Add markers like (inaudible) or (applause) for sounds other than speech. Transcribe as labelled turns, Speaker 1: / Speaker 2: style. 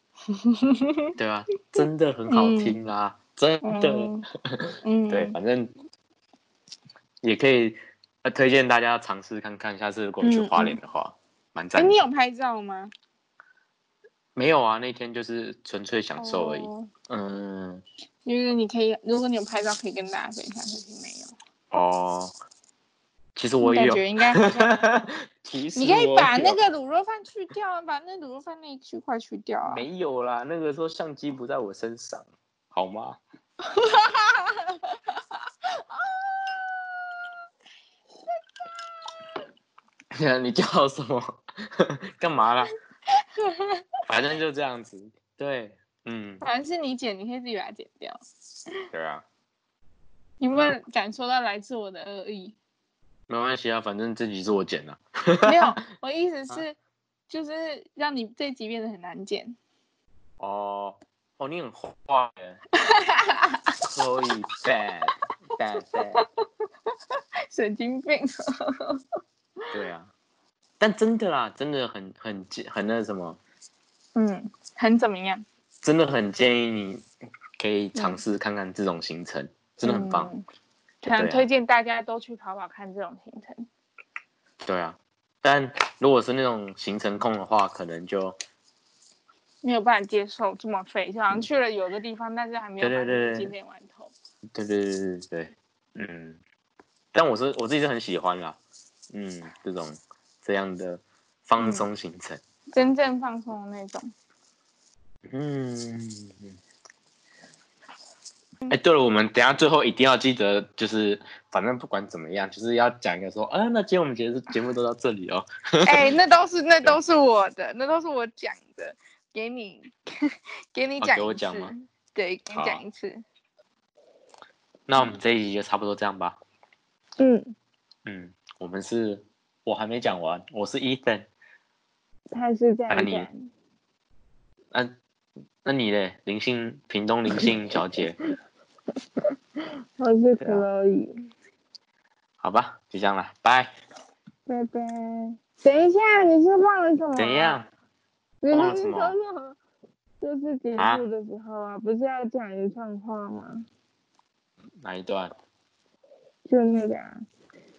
Speaker 1: (laughs)
Speaker 2: 对啊，真的很好听啊，真
Speaker 1: 嗯，
Speaker 2: 的。
Speaker 1: 嗯，嗯
Speaker 2: 对，，啊反正也可以、呃、推荐大家尝试看看，下次如果你去
Speaker 1: 嗯
Speaker 2: 花
Speaker 1: 嗯
Speaker 2: 莲的话，蛮
Speaker 1: 哎，
Speaker 2: 赞的。
Speaker 1: 你有拍照吗？
Speaker 2: 没有啊，那天就是纯粹享受而已。
Speaker 1: 哦
Speaker 2: 嗯，
Speaker 1: 就是你可以，如果你有拍照，可以跟大家分享，可是没有。
Speaker 2: 哦，其实我也
Speaker 1: 感
Speaker 2: 有。
Speaker 1: 觉应
Speaker 2: (laughs)
Speaker 1: 该好像，
Speaker 2: 其实
Speaker 1: 你可以
Speaker 2: 我
Speaker 1: 把
Speaker 2: 有
Speaker 1: 那个卤肉饭去掉啊，把那卤肉饭那一区块去掉啊。
Speaker 2: 没有啦，那个时候相机不在我身上，好吗？ (laughs) 你叫什么？ (laughs) 干嘛 (laughs) 啦？反正就这样子。对，嗯，
Speaker 1: 反正是你剪，你可以自己把它剪掉。
Speaker 2: 对啊，
Speaker 1: 你有没有感受到来自我的恶意？
Speaker 2: 没关系啊，反正这集是我剪的。(laughs)
Speaker 1: 没有，我意
Speaker 2: 啊
Speaker 1: 思是，就是让你这集变得很难剪。
Speaker 2: 哦，哦，你很坏 (laughs) 耶，so bad bad bad。
Speaker 1: 神经病。
Speaker 2: 对啊，但真的啦，真的很很很那什么，
Speaker 1: 嗯，很怎么样？
Speaker 2: 真的很建议你可以尝试看看这种行程，真的很棒。
Speaker 1: 嗯。可能
Speaker 2: 对啊
Speaker 1: 推荐大家都去跑跑看这种行程。
Speaker 2: 对啊，但如果是那种行程控的话，可能就
Speaker 1: 没有办法接受这么费，就好像去了有个地方，但是还没
Speaker 2: 嗯
Speaker 1: 有
Speaker 2: 对
Speaker 1: 把
Speaker 2: 对对对
Speaker 1: 经练完透。
Speaker 2: 对对对对对，嗯。但我是我自己是很喜欢啦，嗯，这种这样的放松行程，
Speaker 1: 真正放松的那种。
Speaker 2: 嗯。哎、对了，我们等一下最后一定要记得，就是反正不管怎么样，就是要讲一个说，啊，那今天我们节目节目都到这里哦。
Speaker 1: 哎、那都是那都是我的，那都是我讲的，给你 (laughs) 给你
Speaker 2: 哦
Speaker 1: 讲
Speaker 2: 给我
Speaker 1: 一次，
Speaker 2: 讲吗
Speaker 1: 对，给你
Speaker 2: 好
Speaker 1: 讲一次。
Speaker 2: 那我们这一集就差不多这样吧。
Speaker 1: 嗯，
Speaker 2: 嗯，我们是，我还没讲完，我是 Ethan，
Speaker 1: 他是这样
Speaker 2: 那
Speaker 1: 讲
Speaker 2: 你。那、那你嘞，林姓屏东林姓小姐，
Speaker 1: 我是
Speaker 2: 对啊
Speaker 1: 可以，
Speaker 2: 好吧，就这样了，拜。
Speaker 1: 拜拜。等一下，你是忘了什么？啊
Speaker 2: 怎？样？
Speaker 1: 你
Speaker 2: 忘了
Speaker 1: 不是
Speaker 2: 什
Speaker 1: 说
Speaker 2: 么
Speaker 1: 什么？就是结
Speaker 2: 啊
Speaker 1: 束的时候啊，不是要讲一段话吗？
Speaker 2: 哪一
Speaker 1: (laughs)
Speaker 2: 段？
Speaker 1: 就那个、啊，